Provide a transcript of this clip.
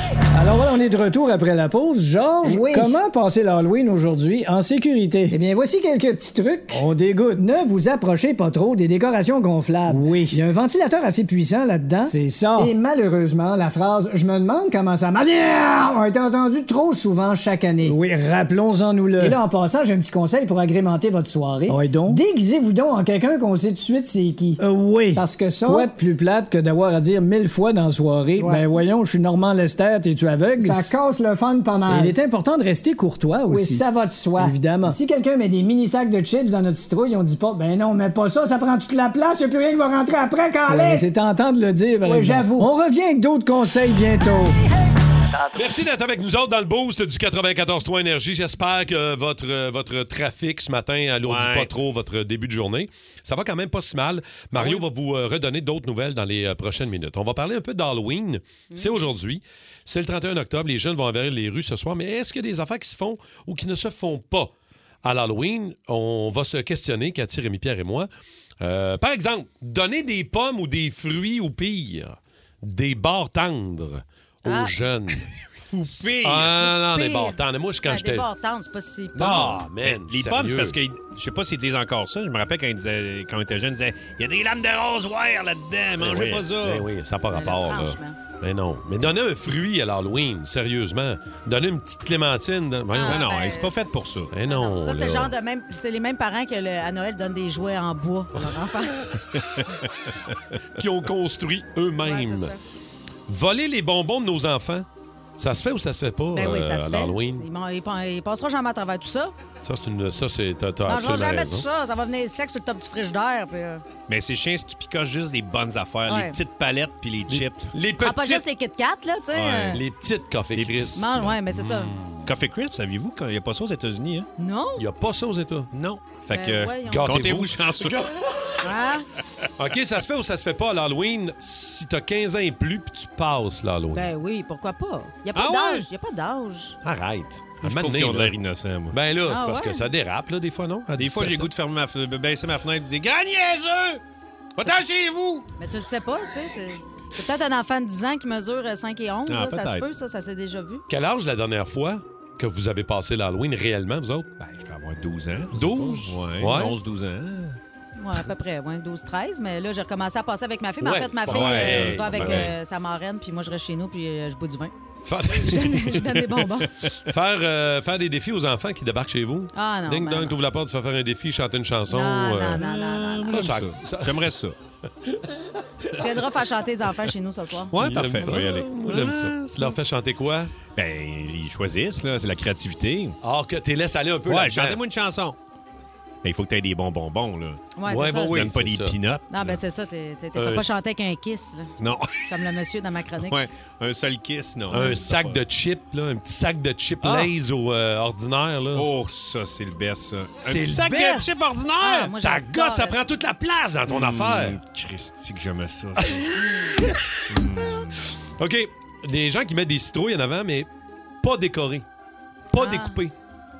Alors voilà, on est de retour après la pause. Georges, Oui. comment passer l'Halloween aujourd'hui en sécurité? Eh bien, voici quelques petits trucs. On dégoûte. Ne vous approchez pas trop des décorations gonflables. Oui. Il y a un ventilateur assez puissant là-dedans. C'est ça. Et malheureusement, la phrase Je me demande comment ça marche a été entendue trop souvent chaque année. Oui, rappelons-en-nous le. Et là, en passant, j'ai un petit conseil pour agrémenter votre soirée. Ouais, donc? Déguisez-vous donc en quelqu'un qu'on sait tout de suite c'est qui. oui. Parce que ça, Quoi de plus plate que d'avoir à dire mille fois dans la soirée, Ouais. ben voyons, je suis Normand Lester, t'es-tu aveugle? ça casse le fun pas Et mal. Il est important de rester courtois oui, aussi. ça va de soi. Évidemment. Si quelqu'un met des mini sacs de chips dans notre citrouille, on dit pas, ben non, mets pas ça, ça prend toute la place, y'a plus rien qui va rentrer après, quand Euh, C'est tentant de le dire, par Oui, exemple. j'avoue. On revient avec d'autres conseils bientôt. Merci d'être avec nous autres dans le boost du 94.3 Énergie. J'espère que votre, euh, votre trafic ce matin alourdit Ouais. pas trop votre début de journée. Ça va quand même pas si mal. Mario va vous euh, redonner d'autres nouvelles dans les euh, prochaines minutes. On va parler un peu Mm. d'Halloween. C'est aujourd'hui. C'est le 31 octobre. Les jeunes vont envers les rues ce soir. Mais est-ce qu'il y a des affaires qui se font ou qui ne se font pas à l'Halloween? On va se questionner, Cathy, Rémi-Pierre et moi. Euh, par exemple, donner des pommes ou des fruits ou pire, des barres tendres aux Ah. jeunes. ou pire. Ah, non, non, des bartendes. Moi, je- quand Ben, j'étais. Ah, Des bartendes, c'est pas si pire. Non, man, mais les pommes, c'est Eh, sérieux. parce que je sais pas s'ils disent encore ça. Je me rappelle quand, ils disaient- quand on était jeune, ils disaient il y a des lames de rose wire là-dedans, Ben mangez oui, pas ça. ben oui, ça n'a pas rapport, là. franchement. Mais non. Mais donner un fruit à l'Halloween, sérieusement. Donner une petite clémentine. Ben, Ah, non, ben, c'est pas fait pour ça. Ben non. Ah Ça, c'est là. le genre de même. C'est les mêmes parents que le- à Noël donnent des jouets en bois à leurs enfants. qui ont construit eux-mêmes. Ouais, c'est ça. Voler les bonbons de nos enfants, ça se fait ou ça se fait pas Ben oui, ça euh, se à fait. l'Halloween? Ils m'ont- Ils pa- ils passeront jamais à travers tout ça. Ça, c'est une. Ça, c'est. T'as t'as Ils mangeront absolument jamais raison. tout ça. Ça va venir sec sur le top du frigidaire. Puis, euh, Mais c'est chiant si tu picoches juste des bonnes affaires, Ouais. les petites palettes puis les chips. Les prends Ah, pas juste les Kit Kat, là, tu sais. euh, les petites Coffee Crisp. mange- ouais, mais c'est ça. Mm. Coffee Crisp, saviez-vous qu'il n'y a pas ça aux États-Unis? Hein? Non. Il n'y a pas ça aux États. Non. Fait Ben que, voyons. comptez-vous chanceux. Hein? OK, ça se fait ou ça se fait pas à l'Halloween si t'as 15 ans et plus puis tu passes l'Halloween. Ben oui, pourquoi pas? Il n'y a pas Ah d'âge. Il a pas d'âge. Arrête. Je trouve qu'ils ont de l'air innocents, moi. Ben là, Ah c'est parce ouais? que ça dérape, là, des fois, non? Ah. Des fois, j'ai goût de fermer ma f- de baisser ma fenêtre et de dire Gagnez eux! Va-t'en chez vous! Mais tu le sais pas, tu sais. c'est- C'est peut-être un enfant de 10 ans qui mesure euh, 5 et 11. Ah, là, ça se peut-être. peut, ça, ça s'est déjà vu. Quel âge la dernière fois que vous avez passé l'Halloween réellement, vous autres? Ben, je vais avoir 12 ans. 12? Hein? Ouais, 11-12 ans. Ouais, à peu près, ouais, 12-13. Mais là, j'ai recommencé à passer avec ma fille. Mais Ouais, en fait, ma c'est fille pas- euh, ouais, va avec ben ouais. euh, sa marraine, puis moi, je reste chez nous, puis euh, je bois du vin. Faire... je donne des bonbons. Faire, euh, faire des défis aux enfants qui débarquent chez vous. Ah, non, Ding ben dong, non. t'ouvres la porte, tu vas faire un défi, chanter une chanson. euh, Non, non, non, non, moi, j'aime ça. J'aimerais Ah, ça. Tu viendras faire chanter les enfants chez nous ce soir. Ouais, Il aime parfait. ça. on va y aller. Moi, j'aime ça. Tu leur fais chanter quoi? Ben, ils choisissent, là. C'est la créativité. Ah, que tu laisses aller un peu. Ouais, là-dedans. chantez-moi une chanson. Ben, il faut que tu aies des bons bonbons, là. Ouais, c'est Ouais, ça, ben c'est oui, Donne pas c'est des ça. pinottes. Non, ben c'est ça, t'es t'es- t'es Euh, fait pas c'est- chanter avec un kiss, là, Non. comme le monsieur dans ma chronique. Ouais, un seul kiss, non. Un sac de chips, là, un petit sac de chips Lay's au euh, ordinaire. Là. Oh, ça, c'est le best, ça. Un C'est petit le sac de best. chips ordinaire. Ah, moi, Ça j'adore gosse, ça le- prend toute la place dans ton affaire. Christy, que j'aimais ça. OK. Des gens qui mettent des citrouilles en avant, mais pas décorées, pas découpées,